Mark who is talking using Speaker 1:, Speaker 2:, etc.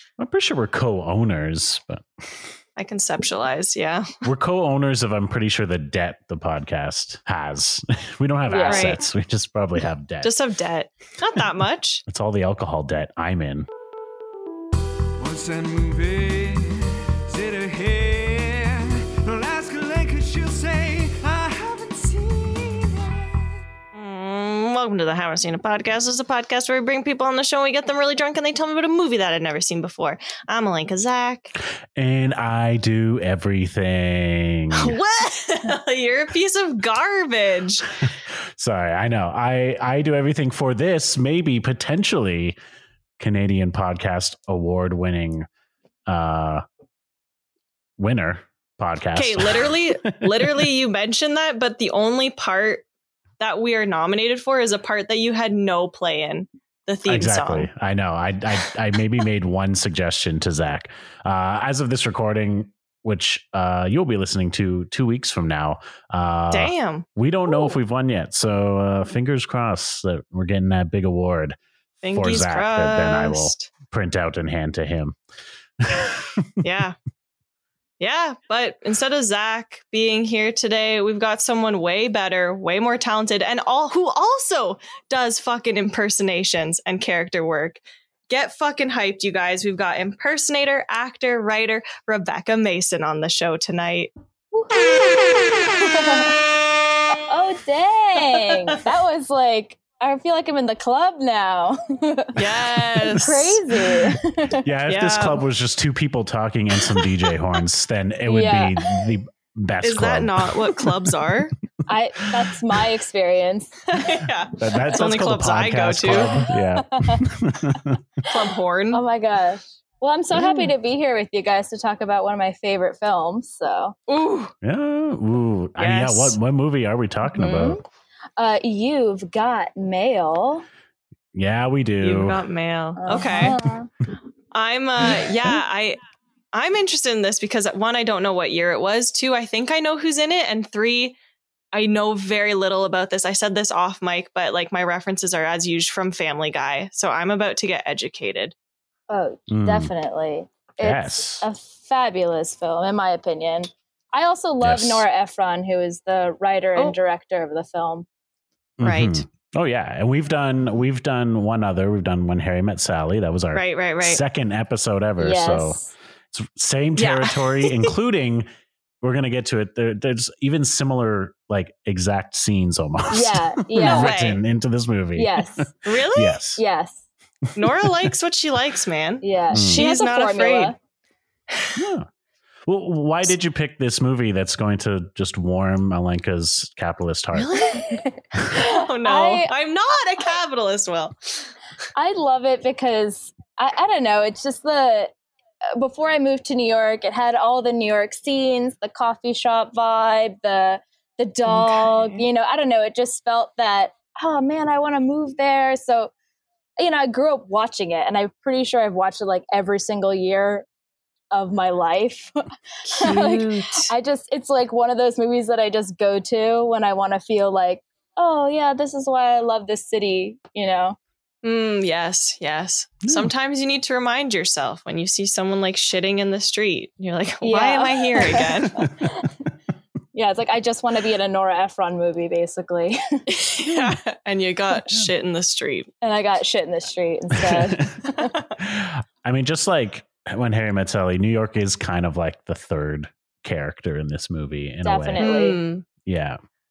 Speaker 1: I'm pretty sure we're co-owners, but
Speaker 2: I conceptualize, yeah.
Speaker 1: we're co-owners of I'm pretty sure the debt the podcast has. We don't have
Speaker 3: Yeah. Right.
Speaker 1: assets. We just probably have debt.
Speaker 2: Just have debt. Not that much.
Speaker 1: it's all the alcohol debt I'm in.
Speaker 4: Once that movie did a hit. I'll ask Lenka, she'll say, I haven't seen it.
Speaker 2: Mm, welcome to the Haven't Seen a Podcast. This is a podcast where we bring people on the show and we get them really drunk and they tell me about a movie that I'd never seen before. I'm Alinka Zach.
Speaker 1: And I do everything.
Speaker 2: Well, you're a piece of garbage.
Speaker 1: Sorry, I know. I I do everything for this maybe potentially Canadian podcast award winning uh winner podcast.
Speaker 2: Okay, literally, literally, you mentioned that, but the only part that we are nominated for is a part that you had no play in the theme
Speaker 1: exactly.
Speaker 2: song.
Speaker 1: I know. I, I I maybe made one suggestion to Zach. Uh, as of this recording, which uh, you'll be listening to two weeks from now, uh,
Speaker 2: Damn.
Speaker 1: we don't know if we've won yet. So uh, fingers crossed that we're getting that big award. for
Speaker 2: Fingers
Speaker 1: Zach, that then I will-
Speaker 2: crossed.
Speaker 1: Print out and hand to him.
Speaker 2: yeah. Yeah, but instead of Zach being here today, we've got someone way better, way more talented, and all who also does fucking impersonations and character work. Get fucking hyped, you guys. We've got impersonator, actor, writer Rebecca Mason on the show tonight.
Speaker 3: Oh dang! that was like I feel like I'm in the club now.
Speaker 2: Yes.
Speaker 3: Crazy.
Speaker 1: Yeah, if this
Speaker 2: Yeah.
Speaker 1: club was just two people talking and some DJ horns, then it would
Speaker 3: Yeah.
Speaker 1: be the best
Speaker 2: Is
Speaker 1: club.
Speaker 2: that not what clubs are?
Speaker 3: I that's my experience.
Speaker 2: yeah.
Speaker 1: That- that's,
Speaker 2: It's only
Speaker 1: that's called a
Speaker 2: clubs I go
Speaker 1: podcast
Speaker 2: to.
Speaker 1: club. Yeah.
Speaker 2: Club Horn.
Speaker 3: Oh my gosh. Well, I'm so happy
Speaker 2: Mm.
Speaker 3: to be here with you guys to talk about one of my favorite films. So,
Speaker 2: Ooh.
Speaker 1: Yeah. Ooh. I mean, yeah.
Speaker 2: Yes. Hmm?
Speaker 1: What, what movie are we talking
Speaker 3: Mhm.
Speaker 1: about?
Speaker 3: uh, you've got mail.
Speaker 1: Yeah, we do.
Speaker 2: You've got mail. Okay.
Speaker 3: Uh-huh.
Speaker 2: I'm uh yeah, I I'm interested in this because one, I don't know what year it was. Two, I think I know who's in it. And three, I know very little about this. I said this off mic, but like my references are as usual from Family Guy. So I'm about to get educated.
Speaker 3: Oh,
Speaker 1: Mm.
Speaker 3: definitely.
Speaker 1: Yes.
Speaker 3: It's a fabulous film, in my opinion. I also love
Speaker 1: Yes.
Speaker 3: Nora Ephron, who is the writer
Speaker 2: Oh.
Speaker 3: and director of the film.
Speaker 2: Right.
Speaker 1: Mhm. Oh yeah, and we've done we've done one other. We've done when Harry met Sally. That was our
Speaker 2: Right, right, right.
Speaker 1: second episode ever. So it's same
Speaker 2: Yeah.
Speaker 1: territory, including we're gonna get to it. There, there's even similar like exact scenes almost.
Speaker 3: Yeah, yeah.
Speaker 2: way.
Speaker 1: written into this movie.
Speaker 3: Yes.
Speaker 2: really?
Speaker 1: Yes.
Speaker 3: Yes.
Speaker 2: Nora likes what she likes, man.
Speaker 3: Yeah.
Speaker 1: Mm.
Speaker 3: She has
Speaker 2: She's
Speaker 3: a
Speaker 2: not
Speaker 3: formula.
Speaker 2: afraid.
Speaker 1: Yeah. Well, why did you pick this movie that's going to just warm Alenka's capitalist heart?
Speaker 2: Oh no.
Speaker 3: I-
Speaker 2: I'm not a capitalist, Will.
Speaker 3: I love it because I, I don't know. It's just the before I moved to New York, it had all the New York scenes, the coffee shop vibe, the the dog.
Speaker 2: Okay.
Speaker 3: You know, I don't know. It just felt that oh man, I want to move there. So you know, I grew up watching it, and I'm pretty sure I've watched it like every single year of my life. Like, I just it's like one of those movies that I just go to when I want to feel like, oh yeah, this is why I love this city, you know.
Speaker 2: Mm, yes, yes.
Speaker 1: Hmm.
Speaker 2: Sometimes you need to remind yourself when you see someone like shitting in the street. You're like, why am
Speaker 3: Yeah.
Speaker 2: I here again?
Speaker 3: Yeah, it's like I just want to be in a Nora Ephron movie basically.
Speaker 2: yeah. And you got shit in the street.
Speaker 3: and I got shit in the street instead.
Speaker 1: I mean, just like when Harry met Sally, New York is kind of like the third character in this movie in a way.
Speaker 3: Definitely.
Speaker 2: Mm.
Speaker 1: Yeah.